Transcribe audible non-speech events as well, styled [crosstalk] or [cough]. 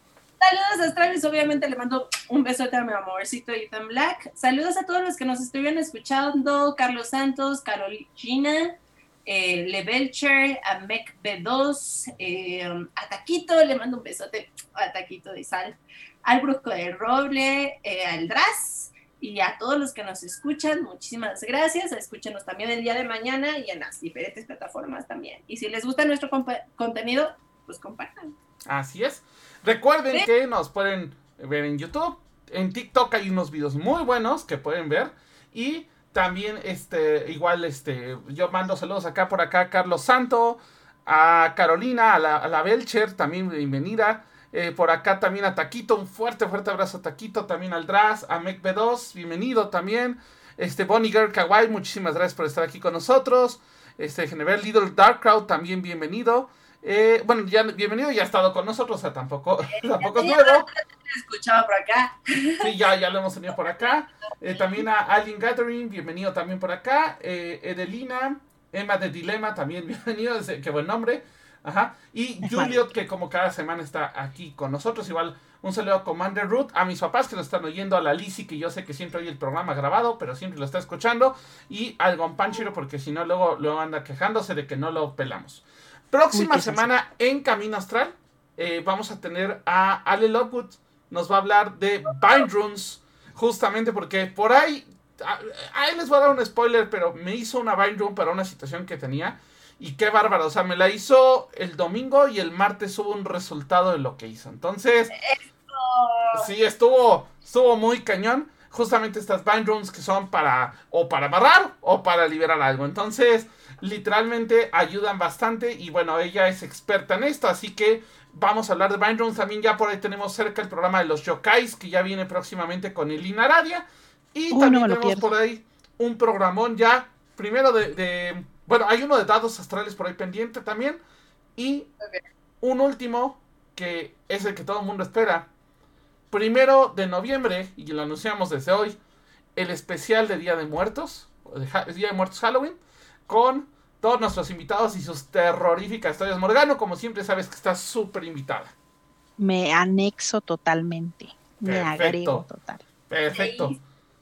Saludos astrales, obviamente le mando un besote a mi amorcito Ethan Black. Saludos a todos los que nos estuvieron escuchando, Carlos Santos, Carolina, eh, Lebelcher, a Mec B2, eh, a Taquito, le mando un besote a Taquito de Sal, al Brujo del Roble, eh, al Dras y a todos los que nos escuchan, muchísimas gracias. Escúchenos también el día de mañana y en las diferentes plataformas también. Y si les gusta nuestro contenido, pues compartan. Así es. Recuerden que nos pueden ver en YouTube. En TikTok hay unos videos muy buenos que pueden ver. Y también, este, igual, este, yo mando saludos acá por acá a Carlos Santo, a Carolina, a la, a la Belcher, también bienvenida. Eh, por acá también a Taquito, un fuerte, fuerte abrazo a Taquito, también al Dras, a Mec B2, bienvenido también. Este, Bonnie Girl Kawaii, muchísimas gracias por estar aquí con nosotros. Este, Genever Little Dark Crowd, también bienvenido. Eh, bueno, ya bienvenido, ya ha estado con nosotros, o sea, tampoco, [laughs] tampoco es nuevo. Escuchaba por acá. Sí, ya, ya lo hemos tenido por acá. Eh, también a Alien Gathering, bienvenido también por acá. Eh, Edelina, Emma de Dilema, también [laughs] bienvenido, qué buen nombre. Ajá. Y Juliet, que como cada semana está aquí con nosotros. Igual, un saludo a Commander Root, a mis papás que nos están oyendo, a la Lizzy, que yo sé que siempre oye el programa grabado, pero siempre lo está escuchando. Y al Gonpanchiro, porque si no, luego, luego anda quejándose de que no lo pelamos. Próxima Uy, semana en Camino Astral, eh, vamos a tener a Ale Lockwood. Nos va a hablar de Bind Runes, justamente porque por ahí, a- ahí les voy a dar un spoiler, pero me hizo una Bind Rune para una situación que tenía. Y qué bárbaro, o sea, me la hizo el domingo y el martes hubo un resultado de lo que hizo. Entonces, sí, estuvo, estuvo muy cañón. Justamente estas bind runes que son para o para amarrar o para liberar algo. Entonces, literalmente ayudan bastante. Y bueno, ella es experta en esto. Así que vamos a hablar de bind runes. También ya por ahí tenemos cerca el programa de los yokais que ya viene próximamente con el Inaradia. Y también no tenemos por ahí un programón ya. Primero de, de- Bueno, hay uno de dados astrales por ahí pendiente también. Y un último que es el que todo el mundo espera. Primero de noviembre, y lo anunciamos desde hoy, el especial de Día de Muertos, o de Día de Muertos Halloween, con todos nuestros invitados y sus terroríficas historias. Morgano, como siempre, sabes que está súper invitada. Me anexo totalmente. Me Perfecto. agrego total. Perfecto. Sí.